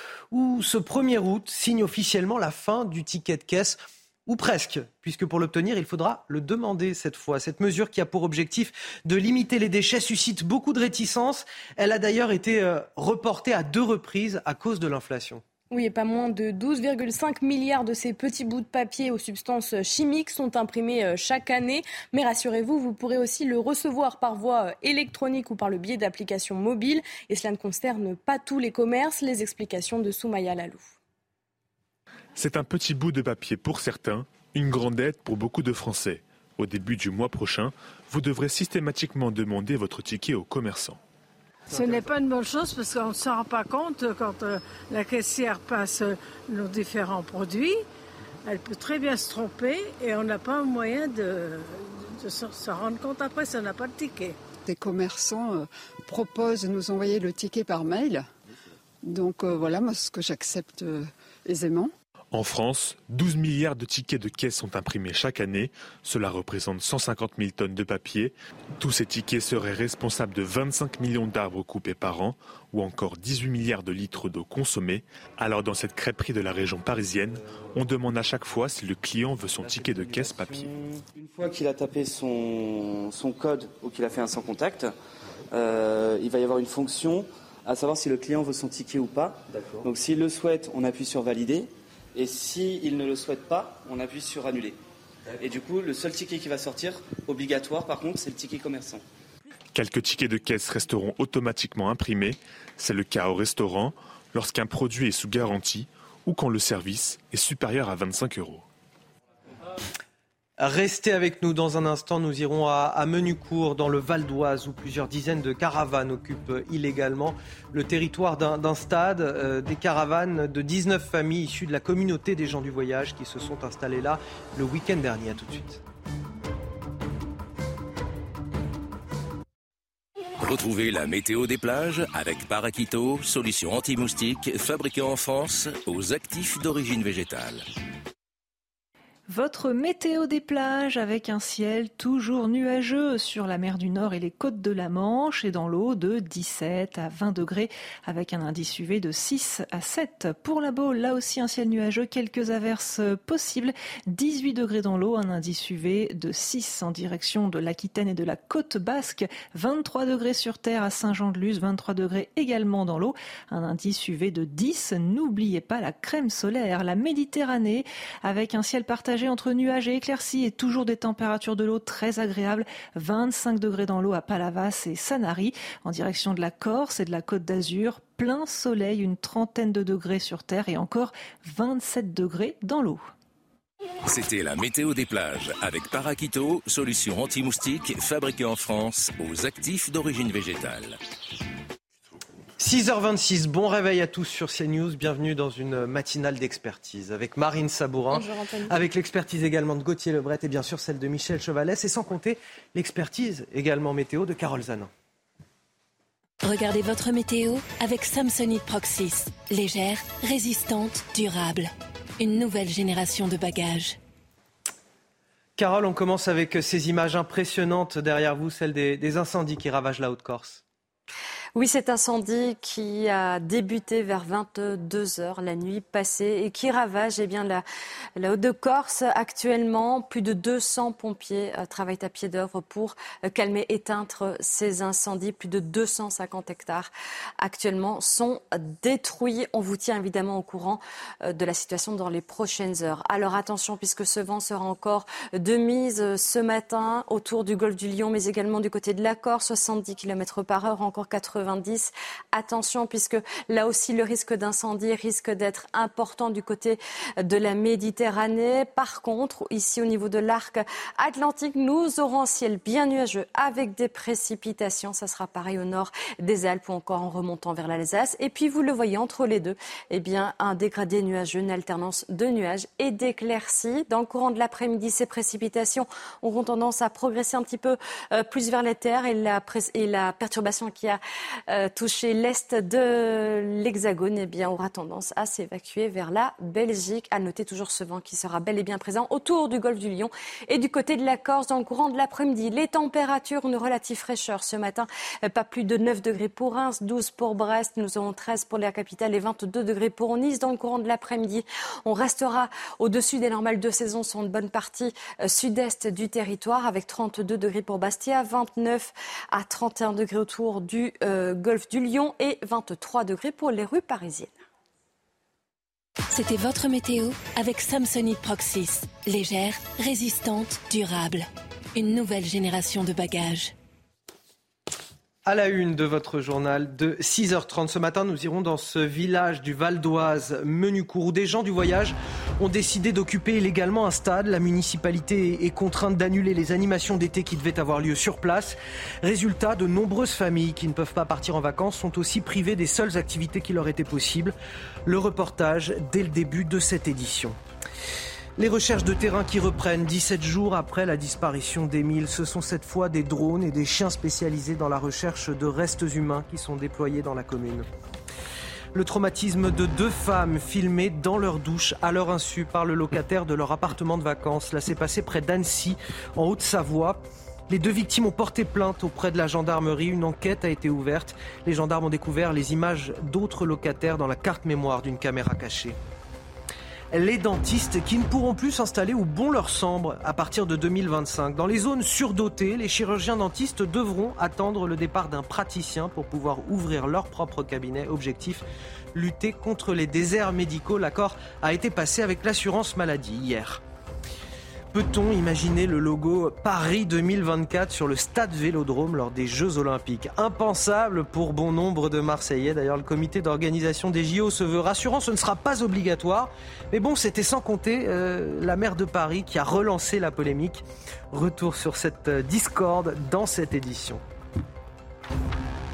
où ce 1er août signe officiellement la fin du ticket de caisse ou presque, puisque pour l'obtenir, il faudra le demander cette fois. Cette mesure qui a pour objectif de limiter les déchets suscite beaucoup de réticences. Elle a d'ailleurs été euh, reportée à deux reprises à cause de l'inflation. Oui, et pas moins de 12,5 milliards de ces petits bouts de papier aux substances chimiques sont imprimés euh, chaque année. Mais rassurez-vous, vous pourrez aussi le recevoir par voie euh, électronique ou par le biais d'applications mobiles. Et cela ne concerne pas tous les commerces. Les explications de Soumaya Lalou. C'est un petit bout de papier pour certains, une grande aide pour beaucoup de Français. Au début du mois prochain, vous devrez systématiquement demander votre ticket aux commerçants. Ce n'est pas une bonne chose parce qu'on ne s'en rend pas compte quand euh, la caissière passe euh, nos différents produits. Elle peut très bien se tromper et on n'a pas moyen de, se rendre compte après si on n'a pas de ticket. Des commerçants euh, proposent de nous envoyer le ticket par mail. Donc voilà, moi, ce que j'accepte aisément. En France, 12 milliards de tickets de caisse sont imprimés chaque année. Cela représente 150 000 tonnes de papier. Tous ces tickets seraient responsables de 25 millions d'arbres coupés par an ou encore 18 milliards de litres d'eau consommée. Alors dans cette crêperie de la région parisienne, on demande à chaque fois si le client veut son ticket de caisse papier. Une fois qu'il a tapé son, code ou qu'il a fait un sans contact, euh, il va y avoir une fonction à savoir si le client veut son ticket ou pas. Donc s'il le souhaite, on appuie sur valider. Et s'il ne le souhaite pas, on appuie sur annuler. Et du coup, le seul ticket qui va sortir, obligatoire par contre, c'est le ticket commerçant. Quelques tickets de caisse resteront automatiquement imprimés. C'est le cas au restaurant, lorsqu'un produit est sous garantie ou quand le service est supérieur à 25 euros. Restez avec nous dans un instant. Nous irons à, Menucourt, dans le Val d'Oise, où plusieurs dizaines de caravanes occupent illégalement le territoire d'un stade. Euh, des caravanes de 19 familles issues de la communauté des gens du voyage qui se sont installées là le week-end dernier. À tout de suite. Retrouvez la météo des plages avec Paraquito, solution anti-moustique fabriquée en France aux actifs d'origine végétale. Votre météo des plages avec un ciel toujours nuageux sur la mer du Nord et les côtes de la Manche et dans l'eau de 17 à 20 degrés avec un indice UV de 6 à 7. Pour la Baule, là aussi un ciel nuageux, quelques averses possibles. 18 degrés dans l'eau, un indice UV de 6 en direction de l'Aquitaine et de la côte basque. 23 degrés sur terre à Saint-Jean-de-Luz, 23 degrés également dans l'eau. Un indice UV de 10. N'oubliez pas la crème solaire, la Méditerranée avec un ciel partagé entre nuages et éclaircies et toujours des températures de l'eau très agréables. 25 degrés dans l'eau à Palavas et Sanary en direction de la Corse et de la Côte d'Azur. Plein soleil, une trentaine de degrés sur terre et encore 27 degrés dans l'eau. C'était la météo des plages avec Paraquito, solution anti-moustique fabriquée en France aux actifs d'origine végétale. 6h26, bon réveil à tous sur CNews. Bienvenue dans une matinale d'expertise avec Marine Sabourin, avec l'expertise également de Gauthier Lebret et bien sûr celle de Michel Chevalès et sans compter l'expertise également météo de Carole Zanin. Regardez votre météo avec Samsonite Proxys. Légère, résistante, durable. Une nouvelle génération de bagages. Carole, on commence avec ces images impressionnantes derrière vous, celles des incendies qui ravagent la Haute-Corse. Oui, cet incendie qui a débuté vers 22 heures la nuit passée et qui ravage eh bien, la, Haute-de-Corse. Actuellement, plus de 200 pompiers euh, travaillent à pied d'œuvre pour euh, calmer, éteindre ces incendies. Plus de 250 hectares actuellement sont détruits. On vous tient évidemment au courant euh, de la situation dans les prochaines heures. Alors attention, puisque ce vent sera encore de mise ce matin autour du golfe du Lion, mais également du côté de la Corse, 70 km par heure, encore 80 Attention, puisque là aussi, le risque d'incendie risque d'être important du côté de la Méditerranée. Par contre, ici, au niveau de l'arc atlantique, nous aurons un ciel bien nuageux avec des précipitations. Ça sera pareil au nord des Alpes ou encore en remontant vers l'Alsace. Et puis, vous le voyez entre les deux, eh bien, un dégradé nuageux, une alternance de nuages et d'éclaircies. Dans le courant de l'après-midi, ces précipitations auront tendance à progresser un petit peu euh, plus vers les terres et la, et la perturbation qui a euh, toucher l'est de l'Hexagone, eh bien, aura tendance à s'évacuer vers la Belgique. À noter toujours ce vent qui sera bel et bien présent autour du golfe du Lion et du côté de la Corse dans le courant de l'après-midi. Les températures, une relative fraîcheur ce matin, euh, pas plus de 9 degrés pour Reims, 12 pour Brest, nous aurons 13 pour la capitale et 22 degrés pour Nice. Dans le courant de l'après-midi, on restera au-dessus des normales de saison sur une bonne partie euh, sud-est du territoire avec 32 degrés pour Bastia, 29 à 31 degrés autour du golfe du Lion et 23 degrés pour les rues parisiennes. C'était votre météo avec Samsonite Proxys. Légère, résistante, durable. Une nouvelle génération de bagages. À la une de votre journal de 6h30 ce matin, nous irons dans ce village du Val d'Oise, Menucourt, où des gens du voyage ont décidé d'occuper illégalement un stade. La municipalité est contrainte d'annuler les animations d'été qui devaient avoir lieu sur place. Résultat, de nombreuses familles qui ne peuvent pas partir en vacances sont aussi privées des seules activités qui leur étaient possibles. Le reportage dès le début de cette édition. Les recherches de terrain qui reprennent 17 jours après la disparition d'Émile. Ce sont cette fois des drones et des chiens spécialisés dans la recherche de restes humains qui sont déployés dans la commune. Le traumatisme de deux femmes filmées dans leur douche à leur insu par le locataire de leur appartement de vacances. Là, s'est passé près d'Annecy, en Haute-Savoie. Les deux victimes ont porté plainte auprès de la gendarmerie. Une enquête a été ouverte. Les gendarmes ont découvert les images d'autres locataires dans la carte mémoire d'une caméra cachée les dentistes qui ne pourront plus s'installer où bon leur semble à partir de 2025. Dans les zones surdotées, les chirurgiens dentistes devront attendre le départ d'un praticien pour pouvoir ouvrir leur propre cabinet. Objectif lutter contre les déserts médicaux. L'accord a été passé avec l'assurance maladie hier. Peut-on imaginer le logo Paris 2024 sur le stade Vélodrome lors des Jeux Olympiques? Impensable pour bon nombre de Marseillais. D'ailleurs, le comité d'organisation des JO se veut rassurant, ce ne sera pas obligatoire. Mais bon, c'était sans compter euh, la maire de Paris qui a relancé la polémique. Retour sur cette euh, discorde dans cette édition.